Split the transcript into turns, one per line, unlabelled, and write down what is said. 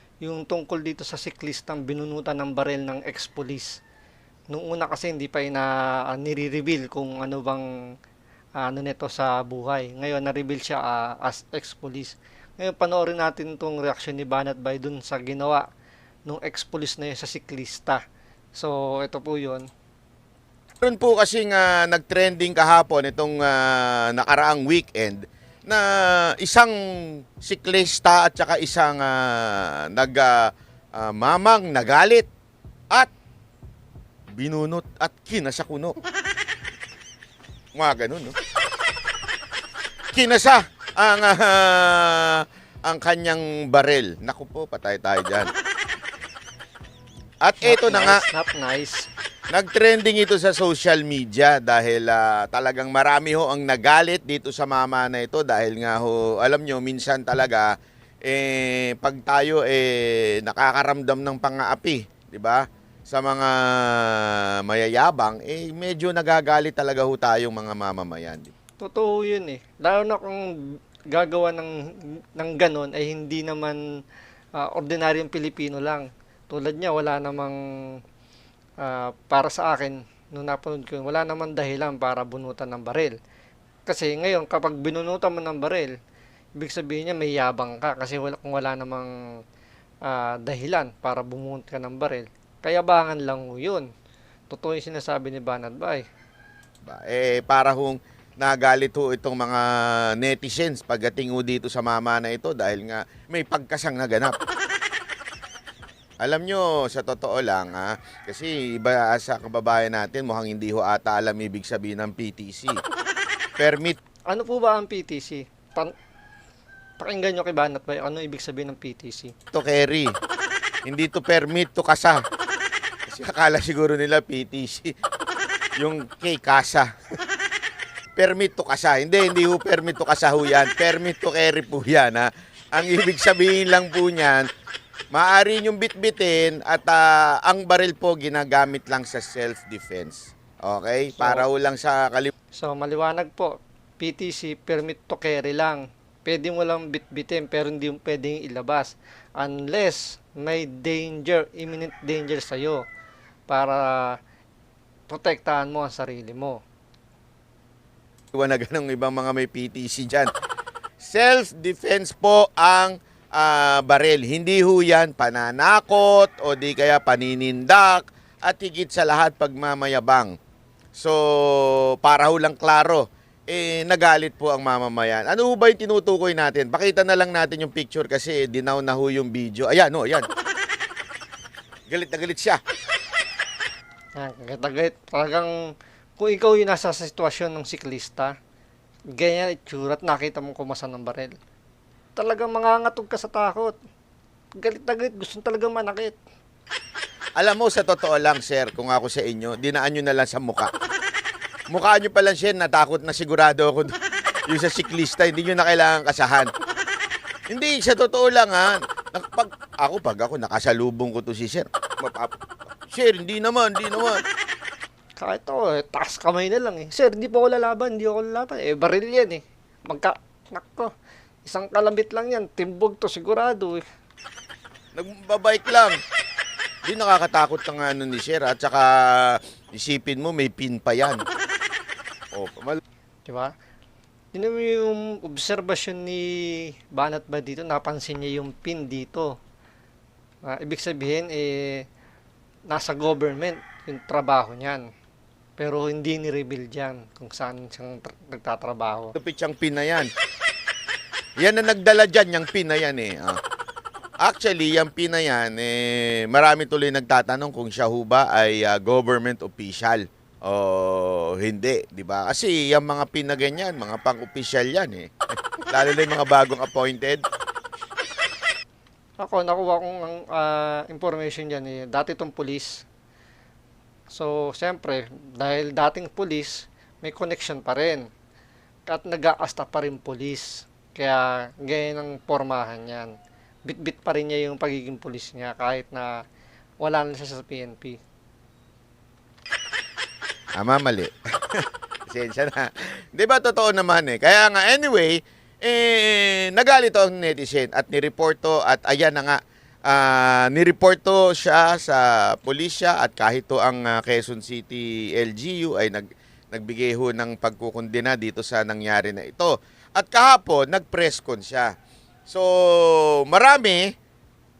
Yung tungkol dito sa siklistang binunutan ng barel ng ex-police. Nung una kasi hindi pa na uh, nire-reveal kung ano bang ah, ano nito sa buhay. Ngayon, na-reveal siya ah, as ex-police. Ngayon, panoorin natin itong reaction ni Banat Bay dun sa ginawa nung ex-police na yun sa siklista. So, ito po yun.
Meron po kasi nga nag-trending kahapon itong ah, nakaraang weekend na isang siklista at saka isang ah, nag mamang nagalit at binunot at kinasakuno. Mga ganun, no? Kinasa ang ah, ang kanyang barel. Naku po, patay tayo dyan. At ito na nga,
Nice, Not nice.
Nag-trending ito sa social media dahil ah, talagang marami ho ang nagalit dito sa mama na ito dahil nga ho, alam nyo, minsan talaga eh pag tayo eh nakakaramdam ng pangaapi, 'di ba? Sa mga mayayabang eh medyo nagagalit talaga ho tayong mga mamamayan.
Totoo yun eh. Lalo na kung gagawa ng, ng ganon ay hindi naman ah, ordinaryong Pilipino lang. Tulad niya, wala namang ah, para sa akin, nung napanood ko wala namang dahilan para bunutan ng baril. Kasi ngayon, kapag binunutan mo ng baril, ibig sabihin niya may yabang ka kasi wala, kung wala namang ah, dahilan para bumunot ka ng baril. Kayabangan lang ho yun. Totoo yung sinasabi ni Banat Bay.
Ba, eh para hong nagalit ho itong mga netizens pagdating ho dito sa mama na ito dahil nga may pagkasang naganap. Alam nyo, sa totoo lang, ha, kasi iba sa kababayan natin, mukhang hindi ho ata alam ibig sabihin ng PTC. Permit
Ano po ba ang PTC? Pan Pakinggan nyo kay Banat ba ano ibig sabihin ng PTC?
to carry. hindi to permit to kasa. Kasi akala siguro nila PTC. Yung kay kasa. permit to kasa. Hindi, hindi ho permit to kasa ho yan. Permit to carry po yan. Ha? Ang ibig sabihin lang po niyan, maaari yung bitbitin at ah, ang baril po ginagamit lang sa self-defense. Okay?
So-
Para ho lang sa kalim
So maliwanag po, PTC permit to carry lang. Pwede mo lang bitbitin pero hindi mo pwedeng ilabas unless may danger, imminent danger sa iyo para protektahan mo ang sarili mo.
Iwanagan ng ibang mga may PTC dyan. Self-defense po ang ah, baril. Hindi ho yan pananakot o di kaya paninindak at higit sa lahat pagmamayabang. So, para ho lang klaro, eh, nagalit po ang mamamayan. Ano ho ba yung tinutukoy natin? Pakita na lang natin yung picture kasi dinaw na ho yung video. Ayan, no, ayan. Galit na galit siya.
Yan, kagad Talagang kung ikaw yung nasa sitwasyon ng siklista, ganyan itsura at nakita mong kumasan ng barel. Talagang mangangatog ka sa takot. Galit na galit, gusto talagang manakit.
Alam mo, sa totoo lang, sir, kung ako sa inyo, dinaan nyo na lang sa muka. Mukha nyo pa lang, sir, natakot na sigurado ako. Yung sa siklista, hindi nyo na kailangan kasahan. Hindi, sa totoo lang, ha. Pag, ako, pag ako, nakasalubong ko to si sir. Mapap sir, hindi naman, hindi naman.
Kahit ako, eh, taas kamay na lang eh. Sir, hindi po ako lalaban, hindi ako lalaban. Eh, baril yan eh. Magka, nako, isang kalambit lang yan. Timbog to, sigurado eh.
Nagbabike lang. Hindi nakakatakot ng ano ni sir, at saka isipin mo, may pin pa yan. O, pamal-
Di ba? Yun naman yung obserbasyon ni Banat ba dito, napansin niya yung pin dito. Ah, ibig sabihin, eh, nasa government yung trabaho niyan. Pero hindi ni-reveal dyan kung saan siyang tra- nagtatrabaho.
Tupit siyang pin na yan. Yan na nagdala dyan, yung pin na yan eh. Ah. Actually, yung pin na yan, eh, marami tuloy nagtatanong kung siya ho ba ay ah, government official o hindi, di ba? Kasi yung mga pin na ganyan, mga pang-official yan eh. Lalo na yung mga bagong appointed.
Ako, nakuha kong ang ah, information dyan eh. Dati itong pulis. So, siyempre, dahil dating pulis, may connection pa rin. At nag-aasta pa rin pulis. Kaya, ganyan ang pormahan yan. Bit-bit pa rin niya yung pagiging pulis niya kahit na wala na siya sa PNP.
Ama, mali. Pasensya na. Di ba totoo naman eh. Kaya nga, anyway, eh, nagalit ang netizen at nireport to at ayan na nga, ah, nireport to siya sa pulisya at kahit to ang ah, Quezon City LGU ay nag, nagbigay ho ng pagkukundina dito sa nangyari na ito. At kahapon, nag-press con siya. So, marami